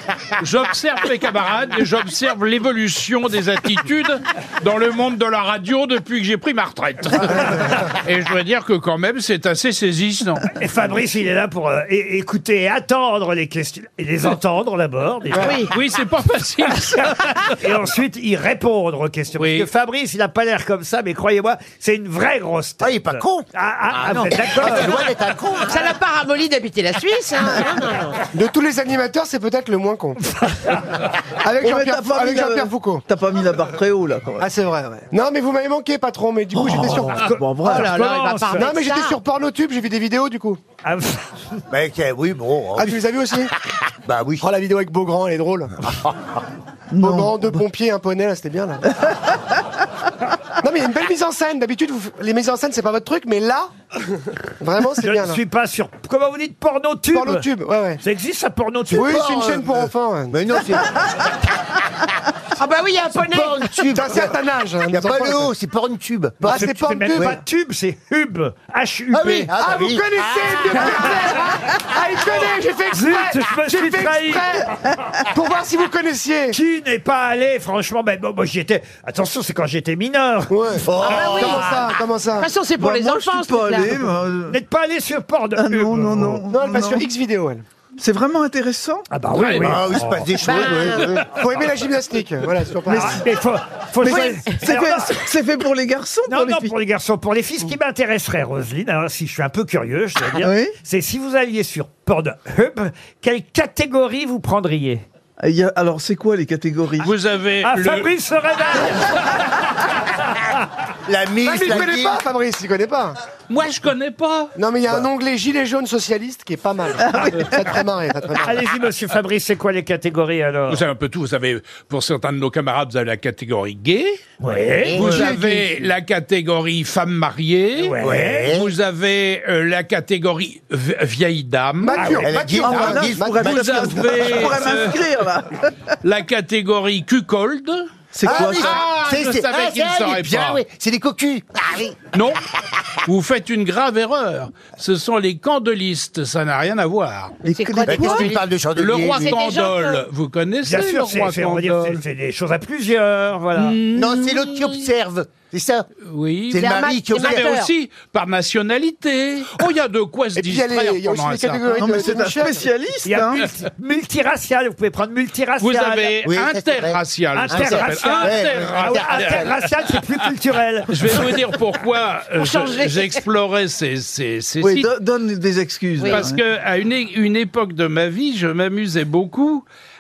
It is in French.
J'observe mes camarades et j'observe l'évolution des attitudes dans le monde de la radio depuis que j'ai pris ma retraite. Et je dois dire que quand même, c'est assez saisissant. Et Fabrice, il est là pour euh, é- écouter et attendre les questions, et les entendre d'abord, déjà. Oui, c'est pas facile. ça. et ensuite y répondre aux questions. Oui. Parce que Fabrice, il n'a pas l'air comme ça, mais croyez-moi, c'est une vraie grosse tête. Ah, il est pas con. Ah, ah, ah, vous êtes C'est d'accord loin d'être un con. hein. Ça l'a pas ramolli d'habiter la Suisse. hein. Non, non, non. De tous les animateurs, c'est peut-être le moins con. avec Jean-Pierre Fou- avec Jean-Pierre Foucault. T'as pas mis la barre très haut là quand même. Ah, c'est vrai, ouais. Oh. Non, mais vous m'avez manqué, patron, mais du coup, j'étais sur. Oh, Bon, vrai. Bah, là là, il va commence. parler Non, mais de j'étais ça. sur Pornotube, j'ai vu des vidéos, du coup. Ah, Bah, ok, oui, bon. hein. Ah, tu les as vues aussi Bah oui. Oh, la vidéo avec Beaugrand, elle est drôle. Beaugrand, deux pompiers, un poney, là, c'était bien, là. non, mais il y a une belle mise en scène. D'habitude, vous- les mises en scène, c'est pas votre truc, mais là, vraiment, c'est Je bien, ne là. suis pas sur. Comment vous dites porno tube Dans le tube, ouais, ouais. Ça existe ça Oh. porno tube Oui, c'est une chaîne pour enfants. ouais. Mais non, c'est Ah bah oui, il y a un poney. Pornotube. T'as un certain âge. hein, Il n'y a les enfants, pas le là. haut, c'est Bah, Pornotube. Ah, c'est C'est même Pornotube. pas tube, c'est hub. H U B. Ah oui, Ah, bah vous oui. connaissez le vieux pervers, hein Ah, il connaît, j'ai fait Zut, je exprès me J'ai suis fait trahi. exprès Pour voir si vous connaissiez Qui n'est pas allé, franchement, ben bon, moi j'y étais. Attention, c'est quand j'étais mineur. Vous Ouais. Oh. Comment ça Comment ça De toute façon, c'est pour Bah, les moi, enfants, je suis pas ce allé, truc-là. moi, euh, n'êtes pas allé sur porno Ah non, non, non. Non, elle passe non. sur X vidéo, elle. C'est vraiment intéressant. Ah bah oui, oui. Ah, oui, il se passe des choses. ouais, ouais. Faut aimer la gymnastique. Voilà, sur Paris. Ah, mais faut, faut C'est Alors, fait, c'est fait pour les garçons, Non, pour les non, filles. pour les garçons, pour les filles, ce qui m'intéresserait, Roselyne, alors si je suis un peu curieux, je dois dire, Ah Oui. c'est si vous alliez sur Pornhub, quelle catégorie vous prendriez Ah, Il y a- alors, c'est quoi les catégories Vous avez Ah, le, Fabrice se réveille La Ah, mise, mais il la connaît guille. pas, Fabrice, il connaît pas. Moi, je connais pas. Non, mais il y a un onglet Gilets jaunes socialistes qui est pas mal. Ah Ça te fait marrer, ça te fait marrer. Allez-y, monsieur Fabrice, c'est quoi les catégories alors Vous savez un peu tout. Vous savez, pour certains de nos camarades, vous avez la catégorie gay. Ouais. Vous avez la catégorie femme mariée. Ouais. Vous avez euh, la catégorie vi- vieille dame. Mature, Elle est mature, guide, voilà, hein, guide, mature. pourrais Bah, tout à vous fait- avez- je pourrais m'inscrire, là. La catégorie cuckold. C'est Ah quoi oui, ça Ah, c'est- je c'est- savais ah, qu'il ça, saurait il est bien, pas. oui. C'est des cocus. Ah oui. Non, vous faites une grave erreur. Ce sont les candelistes, ça n'a rien à voir. Les- C'est quoi Bah, les- Qu'est-ce que tu parles de chandelier Le roi lui des gens Candole, comme- vous connaissez Bien le sûr, c'est roi c'est- on va dire, Candole c'est- c'est des choses à plusieurs, voilà. Hmm. Non, c'est l'autre qui observe. C'est ça. Oui. C'est le mari qui Vous avez observe. aussi par nationalité. Oh, il y a de quoi se Et puis il y a, distraire les- il y a aussi pendant un les certain catégories Non, de- mais de c'est un Michel. spécialiste, Il y a hein. multi- multiracial, vous pouvez prendre multiracial. Vous avez Oui, ça, c'est vrai. interracial. ça s'appelle. Interracial. Ah ouais, Interracial. interracial, c'est plus culturel. Je vais vous dire pourquoi euh, je- changer. j'explorais ces, ces, ces Oui, sites. do- donne des excuses. là, Parce hein. que à une, é- une époque de ma vie, je m'amusais beaucoup